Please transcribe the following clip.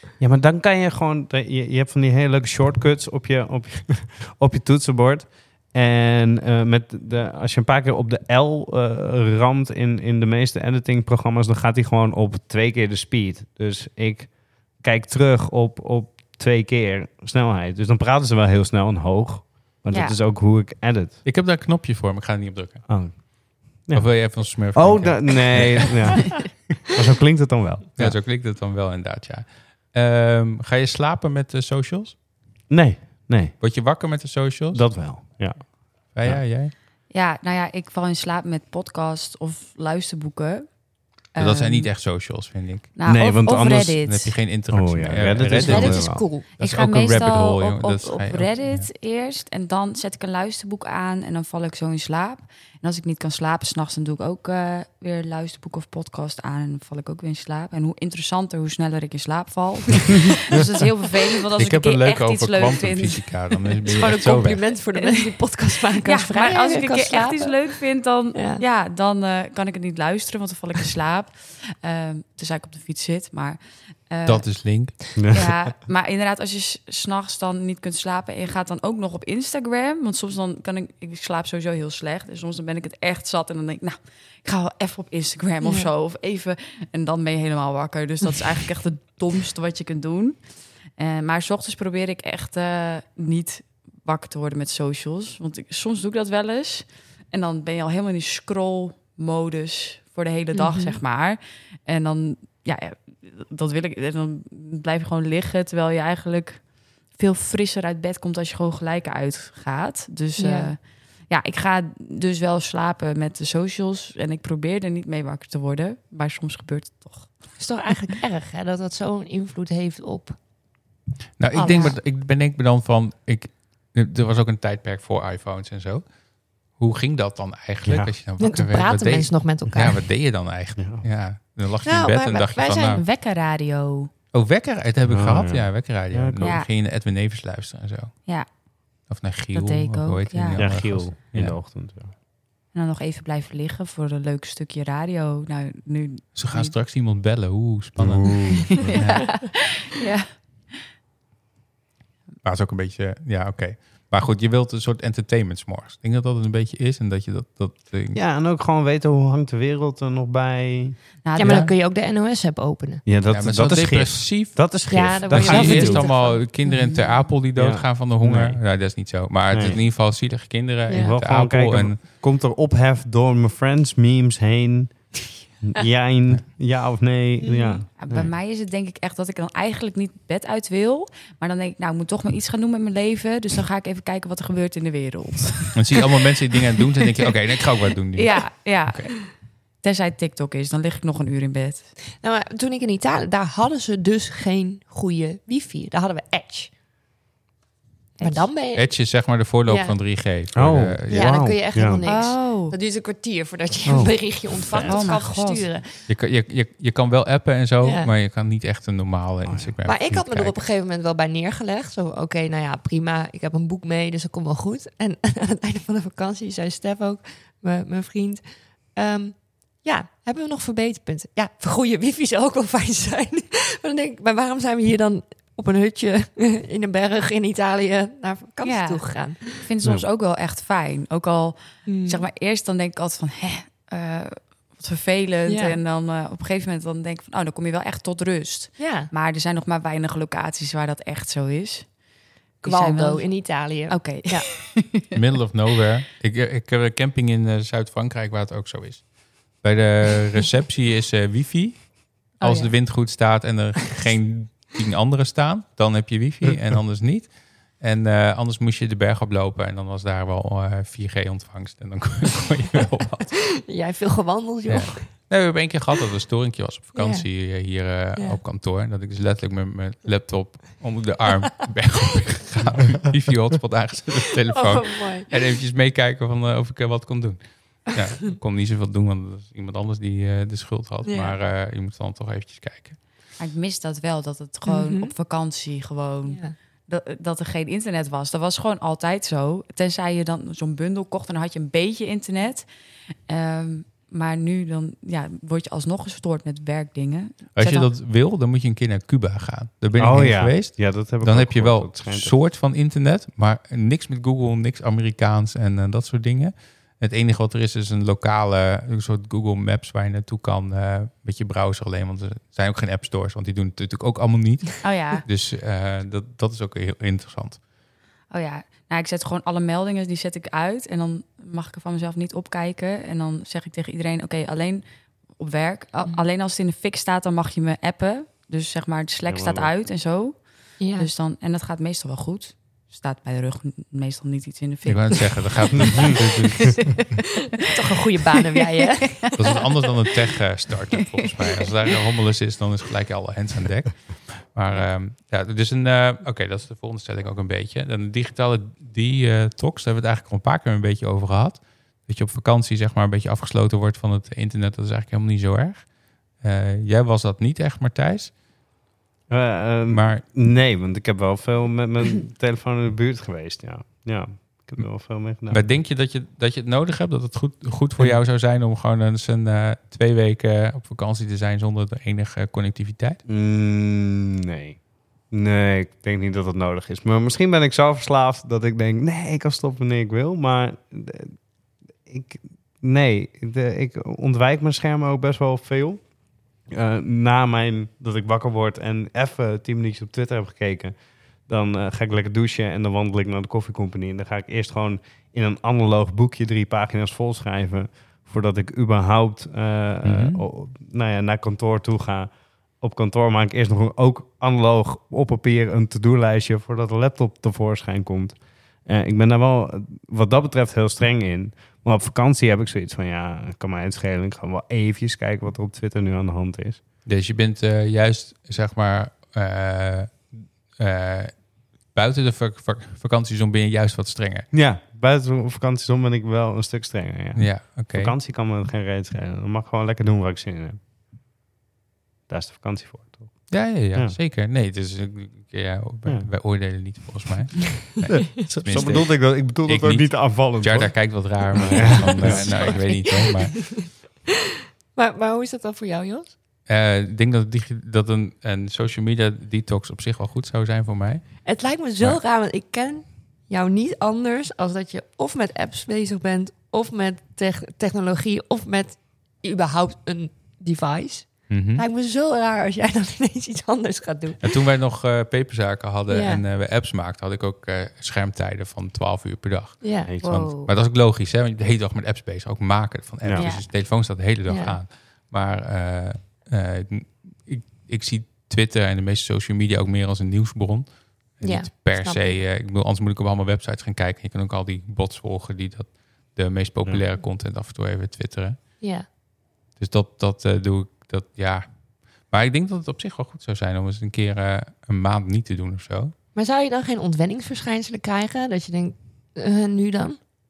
Ja, maar dan kan je gewoon. Je, je hebt van die hele leuke shortcuts op je, op je, op je toetsenbord. En eh, met de, als je een paar keer op de L eh, ramt in, in de meeste editingprogramma's, dan gaat hij gewoon op twee keer de speed. Dus ik kijk terug op, op twee keer snelheid. Dus dan praten ze wel heel snel en hoog. Maar Ja. dat is ook hoe ik edit. Ik heb daar een knopje voor, maar ik ga er niet op drukken. Oh, Ja. Of wil je even een smurf oh klinken? da- nee. ja. Maar zo klinkt het dan wel. Ja, Ja. zo klinkt het dan wel inderdaad, ja. Ehm, ga je slapen met de socials? Nee, nee. Word je wakker met de socials? Dat wel. Ja. ja, ja, jij? ja, nou ja, ik val in slaap met podcasts of luisterboeken. Ja, dat zijn Ehm, niet echt socials, vind ik. Nou, Nee, of, want of anders- Dan heb Reddit. je geen interactie Oh ja, meer. Ja, Reddit is wel Dus dat weer is wel. cool. dat ik is ga ook een meestal rabbit hole, op- jongen. op, Dat op ga je ook- Reddit eerst en dan zet ik een luisterboek aan en dan val ik zo in slaap. En als ik niet kan slapen s'nachts, dan doe ik ook eh, weer een luisterboek of podcast aan en dan val ik ook weer in slaap. En hoe interessanter, hoe sneller ik in slaap val. dus dat is heel vervelend, want als Ik ik, heb een een keer leuke echt iets over leuk vind... kwantumfysica. Dan ben je Het is gewoon echt een zo weg. compliment voor de mensen die podcast maken. Ja, als vrij maar als ik een kan keer echt slapen. iets leuk vind, dan, Ja. ja. dan eh, kan ik het niet luisteren, want dan val ik in slaap. Ehm tenzij ik op de fiets zit, maar... Eh, dat is Link. Ja, maar inderdaad, als je s- s'nachts dan niet kunt slapen en je gaat dan ook nog op Instagram. Want soms dan kan ik, ik slaap sowieso heel slecht. En soms dan ben ik het echt zat en dan denk ik, nou, ik ga wel even op Instagram of Ja. zo. Of even, en dan ben je helemaal wakker. Dus dat is eigenlijk echt het domste wat je kunt doen. Eh, maar s ochtends probeer ik echt eh, niet wakker te worden met socials. Want ik, soms doe ik dat wel eens. En dan ben je al helemaal in die scroll-modus voor de hele dag, Mhm. zeg maar. En dan, ja, ja, dat wil ik. En dan blijf je gewoon liggen, terwijl je eigenlijk veel frisser uit bed komt als je gewoon gelijk uitgaat. Dus Ja. ja. ja, ik ga dus wel slapen met de socials. En ik probeer er niet mee wakker te worden. Maar soms gebeurt het toch. is toch eigenlijk erg hè, dat dat zo'n invloed heeft op. Nou, ik Alles. denk, me- ik bedenk me dan van, ik, er was ook een tijdperk voor iPhones en zo. Hoe ging dat dan eigenlijk? Ja. Als je dan Want wakker toen werd, wat praten deed, mensen nog met elkaar. ja, wat deed je dan eigenlijk? Ja, dan lag je Nou, in bed maar en wij- dacht je wij van, zijn nou, Wekkerradio. oh, wekker, dat heb ik Oh, gehad. ja. Ja, wekkerradio. Ja, En dan klopt. ging je naar Edwin Nevers luisteren en zo. Ja. Of naar Giel. Dat deed of ik hoe ook, heet die nou ja. andere Ja, gast? Giel in Ja. de ochtend. ja. En dan nog even blijven liggen voor een leuk stukje radio. Nou, nu. Ze gaan straks iemand bellen. Oeh, spannend. Oeh. Ja. Ja. Maar het is ook een beetje, ja, oké. Maar goed, je wilt een soort entertainment s'morgens. Ik denk dat dat het een beetje is en dat je dat... dat eh, Ja, en ook gewoon weten hoe hangt de wereld er nog bij. Nou, Ja, maar Ja. dan kun je ook de NOS-app openen. Ja, dat, ja, maar zo dat is gif. depressief. Dat is gif. Ja, daar Dan word je gaan wel je eerst verdrietig allemaal kinderen ter Apel die doodgaan van de honger. Nee. Nou, dat is niet zo. Maar het is Nee. in ieder geval zielige kinderen Ja. in Wel ter gewoon Apel. kijken en, Komt er ophef door mijn friends memes heen? Jijn, ja of Hmm. nee? Ja. Ja, Bij mij is het denk ik echt dat ik dan eigenlijk niet bed uit wil. Maar dan denk ik, nou, ik moet toch maar iets gaan doen met mijn leven. Dus dan ga ik even kijken wat er gebeurt in de wereld. dan zie je allemaal mensen die dingen aan het doen. En dan denk je, oké, dan ik ga ook wat doen nu. Ja, ja. Oké. Tenzij TikTok is, dan lig ik nog een uur in bed. Nou, maar toen ik in Italië, daar hadden ze dus geen goede wifi. Daar hadden we Edge. Maar dan ben je. Edge is zeg maar de voorloop Ja. van 3G. Voor eh, Oh. de- Ja, Wauw. dan kun je echt Ja. helemaal niks. Oh. Dat duurt een kwartier voordat je Oh. een berichtje ontvangt Oh of mijn kan God. versturen. je, kan- je, je, je kan wel appen en zo, Ja. maar je kan niet echt een Oh, normale Instagram. Maar ik had me er op erop een gegeven moment wel bij neergelegd. Zo, oké, nou ja, prima. Ik heb een boek mee, dus dat komt wel goed. En aan het einde van de vakantie zei Stef ook, mijn mijn vriend... ehm, ja, hebben we nog verbeterpunten? Ja, voor goede wifi zou ook wel fijn zijn. maar dan denk ik, maar waarom zijn we hier dan op een hutje in een berg in Italië naar vakantie Ja. toe gegaan? Ik vind het soms ook wel echt fijn. Ook al, Mm. zeg maar, eerst dan denk ik altijd van, hè, eh, wat vervelend. Ja. En dan eh, op een gegeven moment dan denk ik van, oh, dan kom je wel echt tot rust. Ja, Maar er zijn nog maar weinig locaties waar dat echt zo is. Die zijn Qualdo wel- Oh. in Italië. Oké. Middle of nowhere. Ik, ik heb een camping in eh, Zuid-Frankrijk waar het ook zo is. Bij de receptie is eh, wifi. Oh, Als ja. de wind goed staat en er geen tien anderen staan, dan heb je wifi en anders niet. En eh, anders moest je de berg oplopen en dan was daar wel eh 4G-ontvangst. En dan kon, kon je wel wat. Jij veel gewandeld, joh. Ja. Nee, we hebben één keer gehad dat er een storingje was op vakantie eh, hier eh, Ja. op kantoor. Dat ik dus letterlijk met mijn laptop onder de arm berg op ben gegaan. Wifi-hotspot aangezet op de telefoon. Oh, mooi. En eventjes meekijken van, eh, of ik eh, wat kon doen. Ja, ik kon niet zoveel doen, want dat was iemand anders die eh, de schuld had. Ja. Maar eh, je moet dan toch eventjes kijken. Maar ik mis dat wel, dat het gewoon Mhm. op vakantie gewoon... Ja. dat, dat er geen internet was. Dat was gewoon altijd zo. Tenzij je dan zo'n bundel kocht en dan had je een beetje internet. Ehm, maar nu dan ja, word je alsnog gestoord met werkdingen. Als Zet je dan- dat wil, dan moet je een keer naar Cuba gaan. Daar ben ik Oh heen ja. geweest. Ja, dat heb ik Dan ook heb je wel gehoord. Dat een schijnt soort van internet, maar niks met Google, niks Amerikaans en eh, dat soort dingen. Het enige wat er is, is een lokale een soort Google Maps waar je naartoe kan eh, met je browser alleen. Want er zijn ook geen app stores, want die doen het natuurlijk ook allemaal niet. Oh ja, Dus eh, dat, dat is ook heel interessant. oh ja. Nou, ik zet gewoon alle meldingen, die zet ik uit. En dan mag ik er van mezelf niet opkijken. En dan zeg ik tegen iedereen, oké, alleen op werk. A- Mhm. Alleen als het in de fik staat, dan mag je me appen. Dus zeg maar, de Slack Ja, staat maar- uit en zo. Ja. Dus dan, en dat gaat meestal wel goed. Staat bij de rug meestal niet iets in de Ik fik. wou het zeggen, dat gaat Toch een goede baan heb jij, hè? Dat is wat anders dan een tech-startup, volgens mij. Als daar een hommelus is, dan is gelijk alle hands aan dek. Maar ehm, ja, dus een... eh, Oké, dat is de volgende stelling ook een beetje. Dan de digitale detox, daar hebben we het eigenlijk al een paar keer een beetje over gehad. Dat je op vakantie zeg maar een beetje afgesloten wordt van het internet. Dat is eigenlijk helemaal niet zo erg. Eh, jij was dat niet echt, Martijs. ook. Eh, ehm, Maar Nee, want ik heb wel veel met mijn telefoon in de buurt geweest, ja. ja. Ik heb er wel veel mee gedaan. Maar denk je dat, je dat je het nodig hebt? Dat het goed, goed voor jou zou zijn om gewoon eens een, eh, twee weken op vakantie te zijn zonder de enige connectiviteit? Mm, nee. Nee, ik denk niet dat dat nodig is. Maar misschien ben ik zo verslaafd dat ik denk... nee, ik kan stoppen wanneer ik wil. Maar eh, ik, nee, de- ik ontwijk mijn schermen ook best wel veel. Eh, na mijn, dat ik wakker word en even tien minuutjes op Twitter heb gekeken... dan eh, ga ik lekker douchen en dan wandel ik naar de koffiecompany. En dan ga ik eerst gewoon in een analoog boekje drie pagina's volschrijven... voordat ik überhaupt eh, eh, Mhm. o- nou ja, naar kantoor toe ga op kantoor maak ik eerst nog een- ook analoog op papier een to-do-lijstje voordat de laptop tevoorschijn komt. Eh, ik ben daar wel eh, wat dat betreft heel streng in. Maar op vakantie heb ik zoiets van, ja, het kan mij uitschelen. Ik ga wel eventjes kijken wat er op Twitter nu aan de hand is. Dus je bent eh, juist, zeg maar, eh, eh, buiten de vak vak- vakantiezon ben je juist wat strenger. Ja, buiten vakantie om ben ik wel een stuk strenger. Ja. Ja, oké. Vakantie kan me geen reet schelen. Dan mag ik gewoon lekker doen waar ik zin in heb. Daar is de vakantie voor, toch? Ja, ja, ja, Ja. zeker. Nee, het is, ja, wij, Ja. wij oordelen niet volgens mij. Zo bedoelde ik dat. Ik bedoel ik dat ook niet. niet aanvallend. Jarda hoor. kijkt wat raar, maar Ja. van, eh, nou, ik weet niet hoor. Maar Maar, maar hoe is dat dan voor jou, Jos? eh, ik denk dat, digi- dat een, een social media detox op zich wel goed zou zijn voor mij. Het lijkt me zo Ja. raar, want ik ken jou niet anders als dat je of met apps bezig bent, of met tech- technologie, of met überhaupt een device. Mhm. Lijkt me zo raar als jij dan ineens iets anders gaat doen. En toen wij nog eh, peperzaken hadden Ja. en eh, we apps maakten, had ik ook eh, schermtijden van 12 uur per dag. Ja, Heet Want- Oh. Wow. maar dat is ook logisch, hè? want je bent de hele dag met apps bezig. Ook maken van apps. Ja. Dus je telefoon staat de hele dag Ja. aan. Maar eh, eh, ik, ik zie Twitter en de meeste social media ook meer als een nieuwsbron. En Ja, niet per snap se. eh, ik bedoel, anders moet ik op allemaal websites gaan kijken. Je kan ook al die bots volgen die dat, de meest populaire content af en toe even twitteren. ja. Dus dat, dat eh, doe ik, dat ja. Maar ik denk dat het op zich wel goed zou zijn om eens een keer eh, een maand niet te doen of zo. Maar zou je dan geen ontwenningsverschijnselen krijgen? Dat je denkt, eh, nu dan?